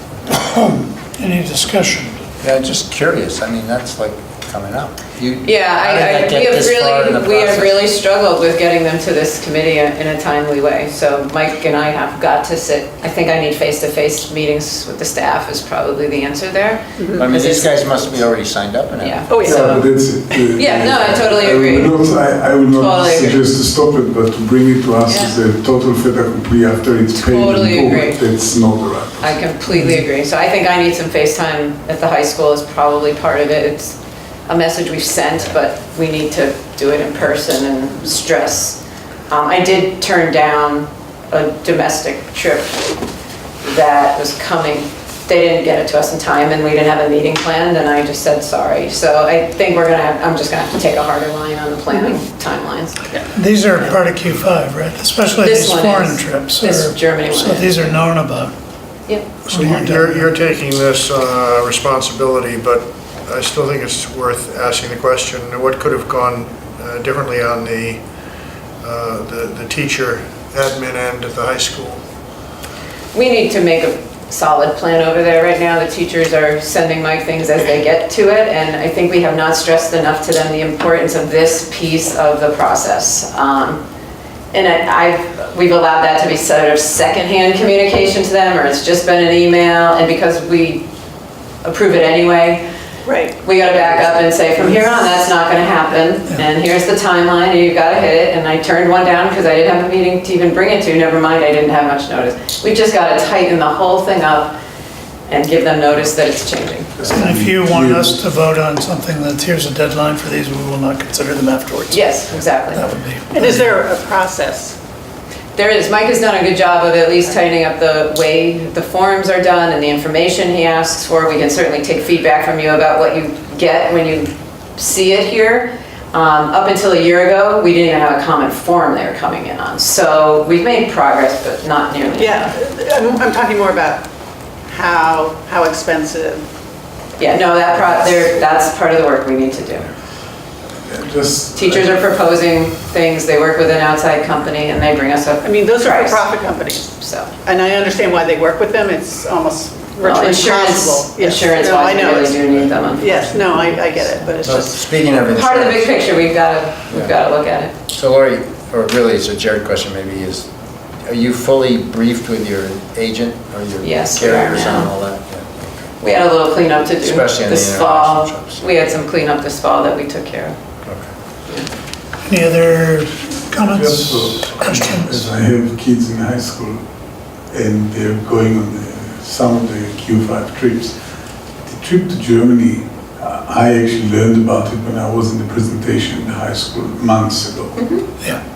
Any discussion? Yeah, just curious, I mean, that's like coming up. You- Yeah, how did I, that I, get we have this far in the really, we have process? really struggled with getting them to this committee in a timely way. So Mike and I have got to sit, I think I need face-to-face meetings with the staff is probably the answer there. I mean, these guys must be already signed up and Yeah. everything. Oh, yeah. So- but that's it. Uh, Yeah, no, I totally would agree. not- I I would not Totally agree. suggest to stop it, but to bring it to us Yeah. as a total fait accompli after it's paid Totally and agree. booked, that's not the right. I completely agree. So I think I need some face time at the high school is probably part of it. It's a message we've sent, but we need to do it in person and stress. Um, I did turn down a domestic trip that was coming. They didn't get it to us in time and we didn't have a meeting planned and I just said sorry. So I think we're gonna, have- I'm just gonna have to take a harder line on the planning timelines. These are part of Q5, right? Especially This these one foreign is. trips. This are- Germany one So is. these are known about. Yep. So you're, you're taking this uh, responsibility, but I still think it's worth asking the question, what could have gone uh, differently on the, uh, the the teacher admin end at the high school? We need to make a solid plan over there. Right now, the teachers are sending Mike things as they get to it, and I think we have not stressed enough to them the importance of this piece of the process. Um, And I, I've- we've allowed that to be sort of secondhand communication to them, or it's just been an email, and because we approve it anyway, Right. we gotta back up and say, from here on, that's not gonna happen, and here's the timeline, and you've gotta hit it, and I turned one down because I didn't have a meeting to even bring it to, never mind, I didn't have much notice. We just gotta tighten the whole thing up and give them notice that it's changing. And if you want us to vote on something that's, here's a deadline for these, we will not consider them afterwards. Yes, exactly. That would be, And is there a process? There is, Mike has done a good job of at least tightening up the way the forms are done and the information he asks for. We can certainly take feedback from you about what you get when you see it here. Um, Up until a year ago, we didn't even have a common form they were coming in on. So we've made progress, but not nearly. Yeah, I'm, I'm talking more about how, how expensive. Yeah, no, that, pro- there- that's part of the work we need to do. Yeah, Just. Teachers are proposing things, they work with an outside company, and they bring us up. I mean, those are price. for-profit companies, So. and I understand why they work with them. It's almost Well, virtually insurance, impossible. Yes. insurance No, I wise, we know. really do need them. unfortunately. Yes, no, I, I get it, but it's So just, speaking of insurance. Part of the big picture, we've got to, we've got to look at it. So Lori, or really it's a Jared question maybe, is, are you fully briefed with your agent or your Yes, we are carriers now. on all that? Yeah. We had a little cleanup to do Especially in the this fall. international trips. We had some cleanup this fall that we took care of. any other Just comments, so- questions? As I have kids in high school and they're going on the, some of the Q5 trips. The trip to Germany, uh, I actually learned about it when I was in the presentation in high school months ago. Yeah.